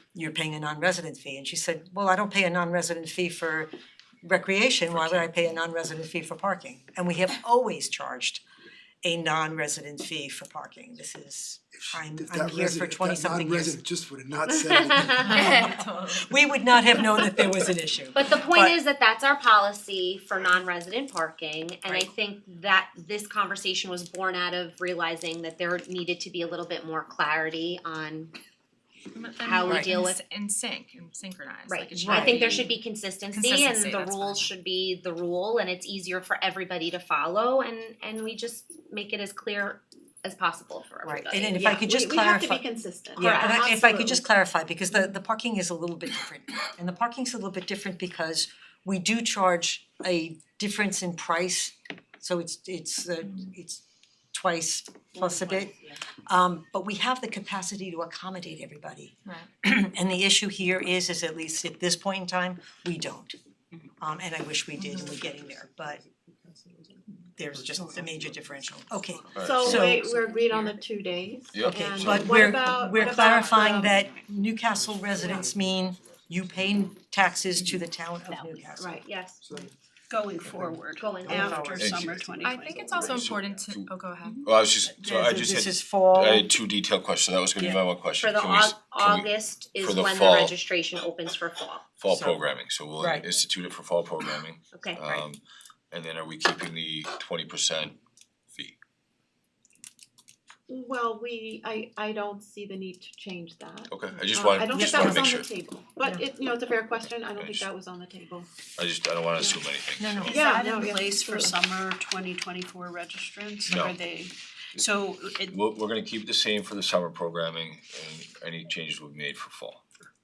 you're paying a non-resident fee, and she said, well, I don't pay a non-resident fee for recreation, why would I pay a non-resident fee for parking? And we have always charged a non-resident fee for parking, this is, I'm If I'm here that for resident, if twenty that something years. non-resident just would have not said anything. We would not have known that there was an issue. But the point But- is that that's our policy for non-resident parking, and I Right. think that this conversation was born out of realizing that there needed to be a little bit more clarity on. How we deal with- in sync and synchronized. Like it I think there be- should be consistency, and Consistency, the that's rules fine. should be the rule, and it's easier for everybody to follow, and and we just make it as clear as possible for Right, everybody. and then if I could just clarify. We have to be consistent. Yeah, and I- if I could Absolutely. just clarify, because the the parking is a little bit different, and the parking's a little bit different because we do charge a difference in price, so it's it's uh it's twice plus a bit. Um but we have the capacity to accommodate everybody. Right. And the issue here is, is at least at this point in time, we don't. Um and I wish we did, and we're getting there, but there's just a major differential, okay. So So- wait, we're agreed on the two days. Yeah. Okay, And but what we're about- what we're about um, clarifying um, the- that Newcastle residents mean you pay taxes to the town of Newcastle. Right, Yes, So, going forward, going forward. after Ex- summer twenty twenty. I think it's also Right, so important to. to- Oh, go ahead. Well, I was just, so I This just is- This had, is fall. I had two detailed questions, that was gonna be my one question, For the can we, s- Au- can we, August is for the when the fall. registration opens for fall, fall so- programming, so we'll Right. institute it for fall programming, okay, right? um, and then are we keeping the twenty percent fee? Well, we, I I don't see the need to change that. Okay, I just Uh, I wanna, don't think just that wanna was make on sure, the table, but it, you know, it's a fair question, I don't think that was on the table. I just, I don't wanna assume anything, No, no. so- Is Yeah, that no, in yeah, place for sure. summer twenty twenty-four registrants, No. or are they, so it, We're we're gonna keep it the same for the summer programming and any changes we've made for fall.